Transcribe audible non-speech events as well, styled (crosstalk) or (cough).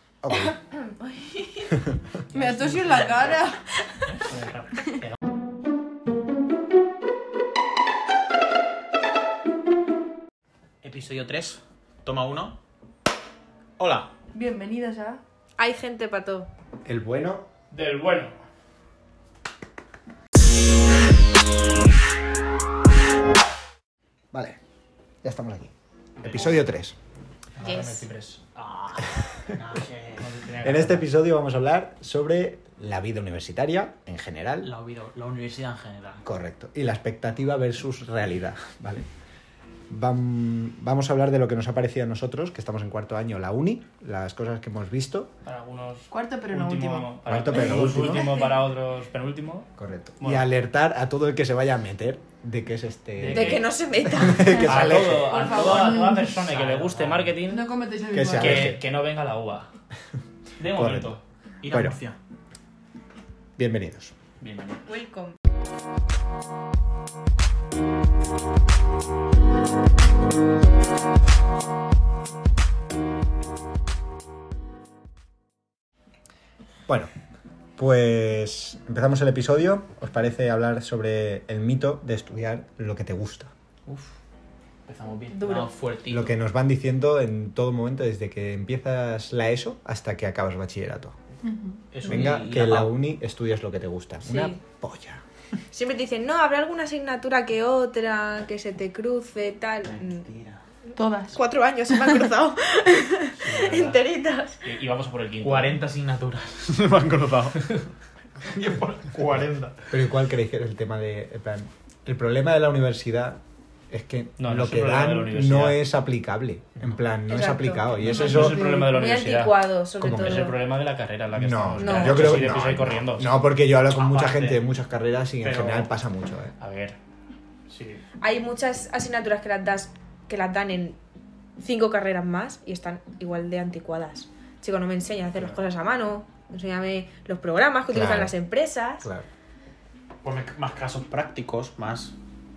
Ah, bueno. Me ha tosido en la cara. Episodio 3, toma 1. Hola, Bienvenidas a. Hay gente pato. El bueno. Del bueno. Vale. Ya estamos aquí. Episodio 3. Yes. Ahora me cipres. Ah, no sé. No te tenía que En este hacer. episodio vamos a hablar sobre la vida universitaria en general. La, hubido- la universidad en general. Correcto. Y la expectativa versus realidad, (laughs) ¿vale? Vam- vamos a hablar de lo que nos ha parecido a nosotros, que estamos en cuarto año, la uni, las cosas que hemos visto. Para algunos. Cuarto, pero no último. Para Cuarto, pero no algunos último. último, para otros penúltimo. Correcto. Y Bueno. alertar a todo el que se vaya a meter de que es este... De De que no se meta. (laughs) que se a, aleje. Ah, todo, a, Por toda, favor. a toda persona que le Salvo. guste marketing, No cometéis el Que mismo se error. aleje. que, que no venga a la uva. De Correcto. momento. Ir a Bueno. Murcia. Bienvenidos. Bienvenido. Welcome. Bueno, pues empezamos el episodio. ¿Os parece hablar sobre el mito de estudiar lo que te gusta? Uf, empezamos bien. Duro. No, fuertito. Lo que nos van diciendo en todo momento desde que empiezas la ESO hasta que acabas bachillerato. Ujú. Eso, Venga, y- y que la pau. uni estudias lo que te gusta. Sí. Una polla. Siempre te dicen, no, habrá alguna asignatura que otra, que se te cruce, tal. Mm. Mentira. Todas. Cuatro años se me han cruzado enteritas. Y, y vamos a por el quinto. 40 (laughs) asignaturas me han colocado. 40. Pero ¿y ¿cuál creéis que es el tema de... en plan, el problema de la universidad es que No, no lo es el que problema de la dan universidad. no es aplicable. En plan, no es Exacto. aplicado. Y No, eso no, es Eso lo- es el problema de la Muy universidad. anticuado, sobre ¿Cómo que todo. Es el problema de la carrera en la que No, estamos. No. Tenemos yo que creo ir que de prisa y corriendo. No, porque yo hablo con mucha Aparte. gente de muchas carreras y en Pero- general pasa mucho, ¿eh? A ver. Sí. Hay muchas asignaturas que las das, que las dan en cinco carreras más y están igual de anticuadas. Chico, no me enseñas a hacer las cosas a mano, enséñame los programas que Claro. utilizan las empresas. Claro. Ponme Pues más casos prácticos, más